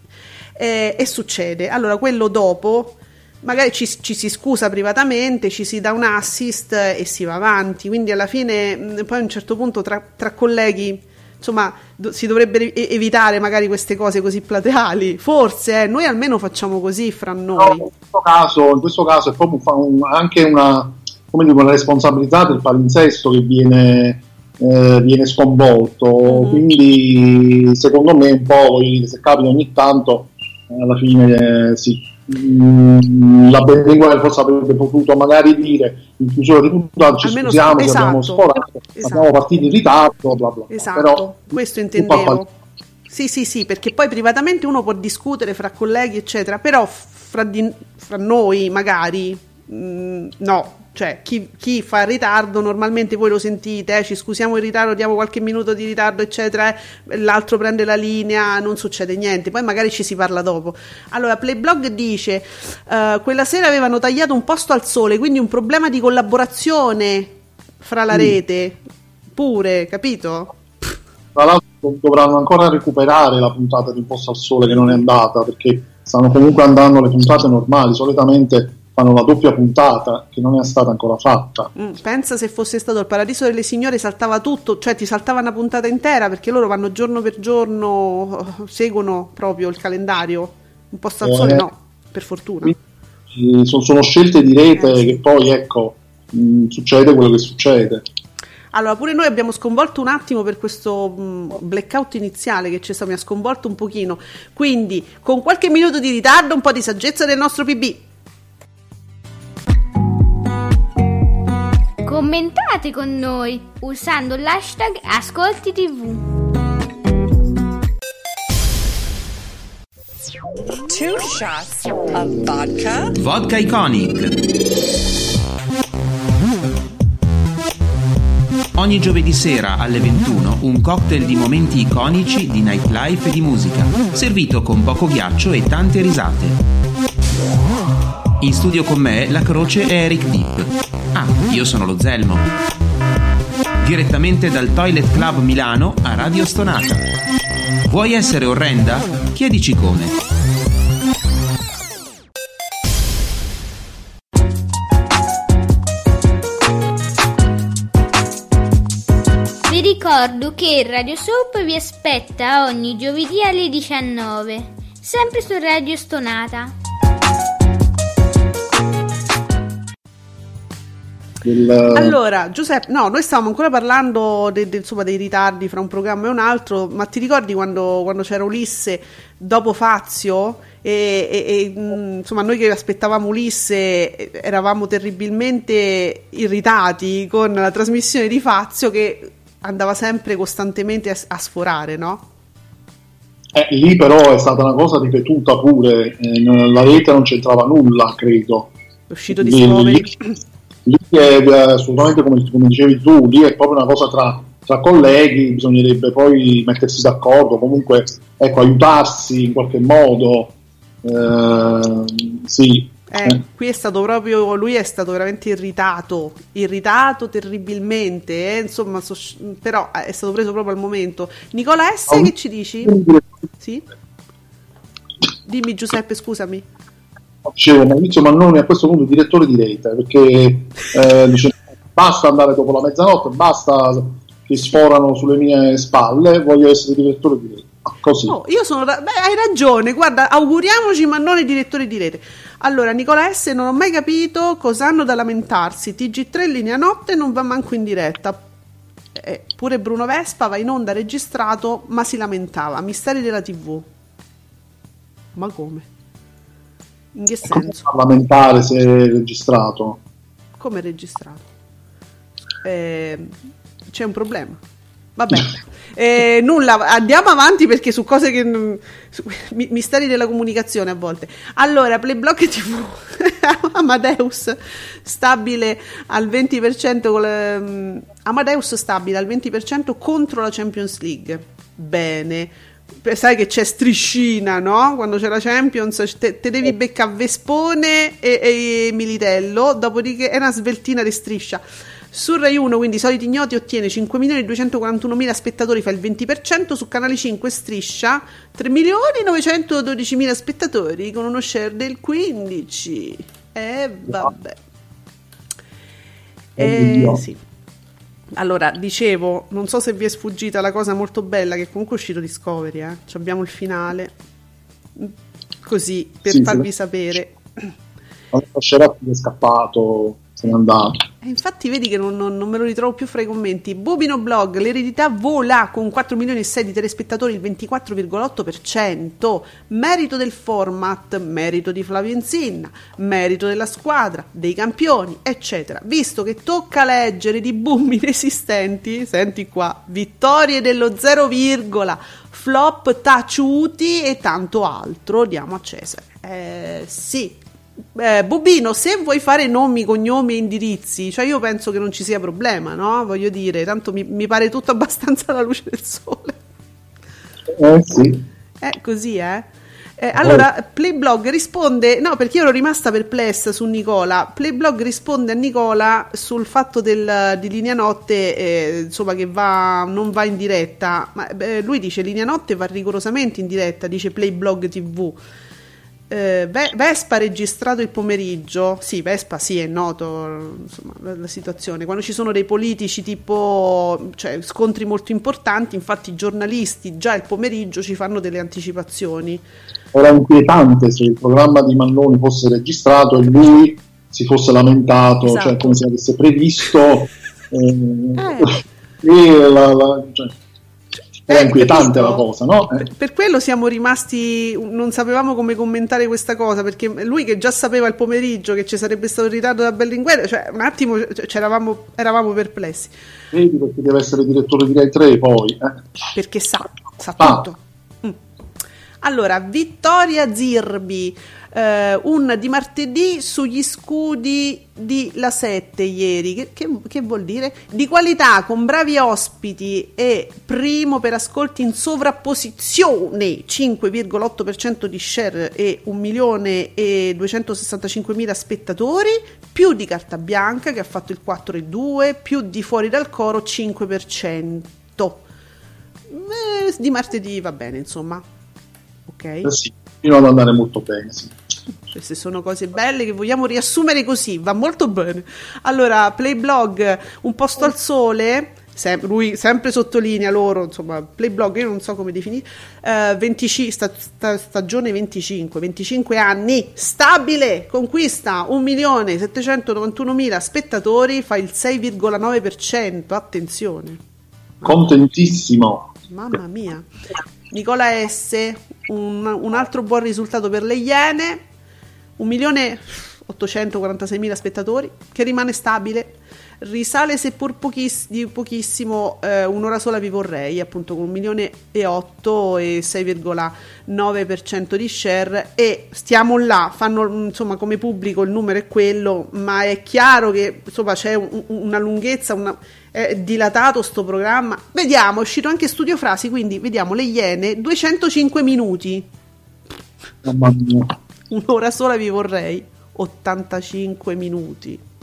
eh, e succede. Allora, quello dopo, magari ci, ci si scusa privatamente, ci si dà un assist e si va avanti. Quindi alla fine, poi a un certo punto tra, tra colleghi, insomma, do- si dovrebbe evitare magari queste cose così plateali. Forse, eh, noi almeno facciamo così fra No, noi. in, questo caso, in questo caso è proprio un- anche una, come dire, una responsabilità del palinsesto che viene, eh, viene sconvolto. Mhm. Quindi, secondo me, un po' se capita ogni tanto, alla fine eh, sì. Mm, la Berlinguer forse avrebbe potuto magari dire in chiusura di puntata ci Almeno scusiamo scu- se abbiamo esatto, sforato esatto. siamo partiti in ritardo bla bla. Esatto, Però, questo intendevo. Sì, sì, sì, perché poi privatamente uno può discutere fra colleghi, eccetera, però fra, di- fra noi magari mm, no. Cioè, chi, chi fa ritardo normalmente voi lo sentite, eh, ci scusiamo in ritardo, diamo qualche minuto di ritardo, eccetera, eh, l'altro prende la linea, non succede niente, poi magari ci si parla dopo. Allora, Playblog dice: eh, quella sera avevano tagliato un posto al sole, quindi un problema di collaborazione fra la Mm. rete, pure, capito? Tra l'altro dovranno ancora recuperare la puntata di Posto al Sole che non è andata perché stanno comunque andando le puntate normali, solitamente fanno la doppia puntata che non è stata ancora fatta. Mm, pensa se fosse stato il paradiso delle signore saltava tutto, cioè ti saltava una puntata intera perché loro vanno giorno per giorno, eh, seguono proprio il calendario. Un po' sta al Eh. no, per fortuna. Quindi, sono, sono scelte di rete Eh, sì. che poi ecco mh, succede quello che succede. Allora, pure noi abbiamo sconvolto un attimo per questo mh, blackout iniziale che c'è stato, mi ha sconvolto un pochino. Quindi, con qualche minuto di ritardo, un po' di saggezza del nostro PB. Commentate con noi usando l'hashtag Ascolti TV. Two shots of vodka. Vodka Iconic. Ogni giovedì sera alle 21 un cocktail di momenti iconici di nightlife e di musica, servito con poco ghiaccio e tante risate. In studio con me la croce è Eric Deep. Ah, io sono lo Zelmo. Direttamente dal Toilet Club Milano a Radio Stonata. Vuoi essere orrenda? Chiedici come. Vi ricordo che Radio Soap vi aspetta ogni giovedì alle 19, sempre su Radio Stonata. Del- Allora, Giuseppe, no, noi stavamo ancora parlando de- de- insomma, dei ritardi fra un programma e un altro, ma ti ricordi quando, quando c'era Ulisse dopo Fazio? E, e- e, mh, insomma, noi che aspettavamo Ulisse eh, eravamo terribilmente irritati con la trasmissione di Fazio che andava sempre costantemente a, a sforare, no? eh, lì però è stata una cosa ripetuta pure, eh, la rete non c'entrava nulla, credo. È uscito di Discovery. lì- lì è eh, assolutamente come, come dicevi tu, lì è proprio una cosa tra, tra colleghi, bisognerebbe poi mettersi d'accordo, comunque ecco, aiutarsi in qualche modo. eh, sì, Eh, qui è stato proprio, lui è stato veramente irritato, irritato terribilmente, eh, insomma, so- però è stato preso proprio al momento. Nicola S, che ci dici? Sì? Dimmi Giuseppe, scusami. Dicevo Maurizio Mannoni a questo punto direttore di rete perché eh, dice basta andare dopo la mezzanotte, basta che sforano sulle mie spalle, voglio essere direttore di rete. Ah, Così. Oh, io sono. ra- Beh, hai ragione, guarda, auguriamoci Mannone direttore di rete. Allora, Nicola S, non ho mai capito cosa hanno da lamentarsi. TG3 linea notte non va manco in diretta. Eh, pure Bruno Vespa va in onda registrato, ma si lamentava. Misteri della TV. Ma come? In che Come senso? parlamentare se è registrato? Come registrato? Eh, c'è un problema. Vabbè, Eh, nulla, andiamo avanti perché su cose che. su- mi- misteri della comunicazione a volte. Allora, Playblock TV Amadeus stabile al 20% con mm, Amadeus stabile al 20% contro la Champions League. Bene. Sai che c'è striscina, no? Quando c'è la Champions, te, te devi beccare Vespone e, e Militello, dopodiché è una sveltina di striscia. Su Rai 1, quindi soliti ignoti, ottiene 5.241.000 spettatori, fa il 20%, su Canale 5 striscia 3.912.000 spettatori con uno share del 15%. E vabbè. Eh, sì. Allora, dicevo, non so se vi è sfuggita la cosa molto bella che comunque è uscito Discovery, eh. Ci abbiamo il finale. Così, per Sì, farvi sì. sapere. Quando Sceratti è scappato, se andato. E infatti vedi che non, non- non me lo ritrovo più fra i commenti. Bobino Blog, l'eredità vola con 4 milioni e 6 di telespettatori, il 24,8%. Merito del format, merito di Flavio Insinna, merito della squadra, dei campioni, eccetera. Visto che tocca leggere di boom inesistenti, senti qua, vittorie dello 0, flop taciuti e tanto altro, diamo a Cesare. Eh, sì, eh, Bubino, se vuoi fare nomi, cognomi e indirizzi, cioè io penso che non ci sia problema, no? Voglio dire, tanto mi, mi pare tutto abbastanza alla luce del sole. Eh sì. È così, eh? Eh, allora, Playblog risponde, no perché io ero rimasta perplessa su Nicola, Playblog risponde a Nicola sul fatto del, di Linea Notte, eh, insomma che va, non va in diretta, ma beh, lui dice Linea Notte va rigorosamente in diretta, dice Playblog TV. Eh, Ve- Vespa registrato il pomeriggio, sì, Vespa sì, è noto insomma, la, la situazione. Quando ci sono dei politici tipo cioè, scontri molto importanti, infatti i giornalisti già il pomeriggio ci fanno delle anticipazioni. Era inquietante se il programma di Mannoni fosse registrato e lui si fosse lamentato, Esatto. cioè come se avesse previsto. eh, Eh. la- la- cioè, Eh, inquietante capito? la cosa, no? Eh, Per quello siamo rimasti, non sapevamo come commentare questa cosa, perché lui che già sapeva il pomeriggio che ci sarebbe stato il ritardo da Berlinguer, cioè un attimo c'eravamo, eravamo perplessi. vedi perché deve essere direttore di Rai 3 poi. eh. perché sa, sa Ah. tutto. Mm. Allora, Vittoria Zirbi, eh, un di martedì sugli scudi di La 7 ieri, che, che- che vuol dire? Di qualità, con bravi ospiti e primo per ascolti in sovrapposizione, 5,8% di share e 1 milione e 265 mila spettatori, più di Carta Bianca che ha fatto il 4,2, più di Fuori dal Coro 5%. Eh, di martedì va bene, insomma. Ok. Eh sì, fino ad andare molto bene. Sì. Queste sono cose belle che vogliamo riassumere così, va molto bene. Allora, Playblog, un posto al sole. sem- lui sempre sottolinea loro, insomma, Playblog, io non so come definire, eh, 25 sta- sta- stagione 25, 25 anni, stabile, conquista 1.791.000 spettatori, fa il 6,9%, attenzione. Contentissimo. Mamma mia. Nicola S, un, un altro buon risultato per le Iene, 1.846.000 spettatori, che rimane stabile. Risale seppur pochiss- di pochissimo eh, un'ora sola vi vorrei, appunto con 1 milione e 8 e 6,9% di share e stiamo là, fanno insomma come pubblico il numero è quello, ma è chiaro che insomma c'è un- una lunghezza, una, è dilatato sto programma. Vediamo, è uscito anche Studio Frasi, quindi vediamo le Iene, 205 minuti, Mamma mia, un'ora sola vi vorrei, 85 minuti.